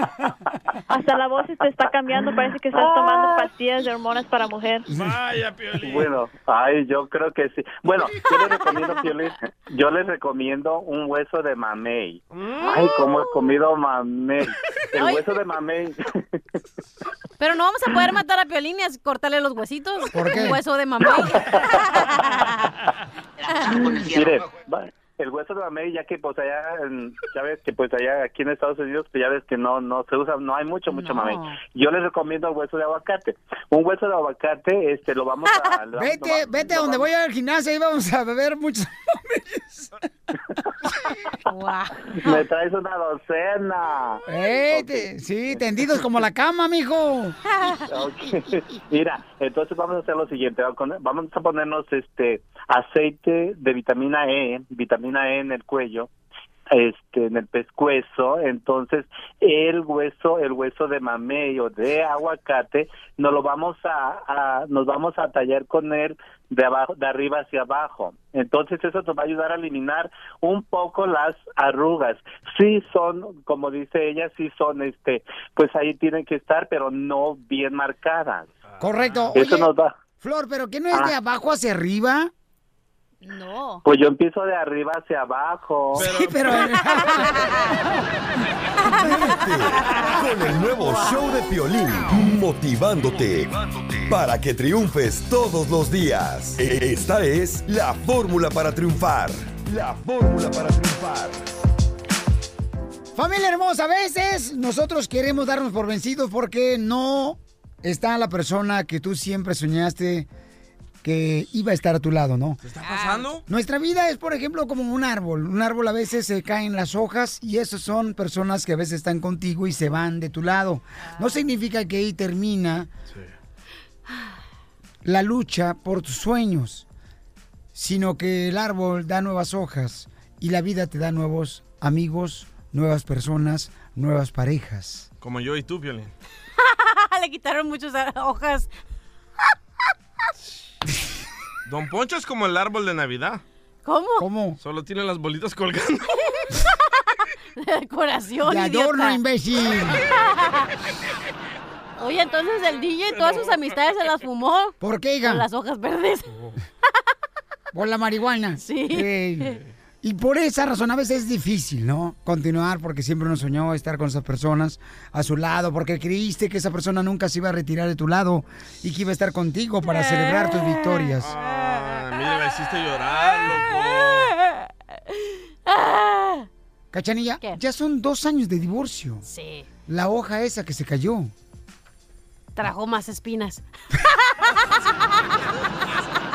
Hasta la voz te está cambiando, parece que estás Ah. tomando pastillas de hormonas para mujer. Bueno, ay, yo creo que sí. Bueno, yo les recomiendo, Piolín, yo les recomiendo un hueso de mamey. Mm. Ay, cómo he comido mamey. El Ay. hueso de mamey. Pero no vamos a poder matar a Piolín y a cortarle los huesitos. ¿Por qué? Un hueso de mamá. Mire, va- el hueso de mamey, ya que pues allá, en- ya ves que pues allá aquí en Estados Unidos, pues ya ves que no, no se usa, no hay mucho, mucho mamey. Yo les recomiendo el hueso de aguacate. Un hueso de aguacate, este, lo vamos a... lo- lo Vete, va- vete a donde voy al gimnasio, ahí vamos a beber muchos Me traes una docena. Eh, te- sí, tendidos como la cama, mijo. Ok. Mira, entonces vamos a hacer lo siguiente, vamos a ponernos este aceite de vitamina E, vitamina E en el cuello, este en el pescuezo, entonces el hueso, el hueso de mamey o de aguacate, nos lo vamos a, a- nos vamos a tallar con él de abajo, de arriba hacia abajo. Entonces eso nos va a ayudar a eliminar un poco las arrugas. Sí son, como dice ella, sí son este, pues ahí tienen que estar, pero no bien marcadas. Correcto. Eso Oye, nos va. Flor, ¿pero qué no es de Ah. abajo hacia arriba? Pues yo empiezo de arriba hacia abajo. Sí, pero... Con el nuevo show de Piolín, motivándote para que triunfes todos los días. E- Esta es la fórmula para triunfar. La fórmula para triunfar. Familia hermosa, a veces nosotros queremos darnos por vencidos porque no está la persona que tú siempre soñaste que iba a estar a tu lado, ¿no? Ah. ¿Está pasando? Nuestra vida es, por ejemplo, como un árbol. Un árbol a veces se caen las hojas y esas son personas que a veces están contigo y se van de tu lado. No Ah. significa que ahí termina la lucha por tus sueños, sino que el árbol da nuevas hojas y la vida te da nuevos amigos, nuevas personas, nuevas parejas. Como yo y tú, Violín. Le quitaron muchas hojas. Don Poncho es como el árbol de Navidad. ¿Cómo? ¿Cómo? Solo tiene las bolitas colgando. De decoración, De adorno, idiota. imbécil. Oye, entonces el DJ todas sus amistades se las fumó. ¿Por qué, hija? Con las hojas verdes. Por la marihuana. Sí. Eh, y por esa razón a veces es difícil, ¿no? Continuar porque siempre uno soñó estar con esas personas a su lado, porque creíste que esa persona nunca se iba a retirar de tu lado y que iba a estar contigo para celebrar tus victorias. Ah, mira, me hiciste llorar, loco. Cachanilla, ya son dos años de divorcio. Sí. La hoja esa que se cayó. Trajo más espinas.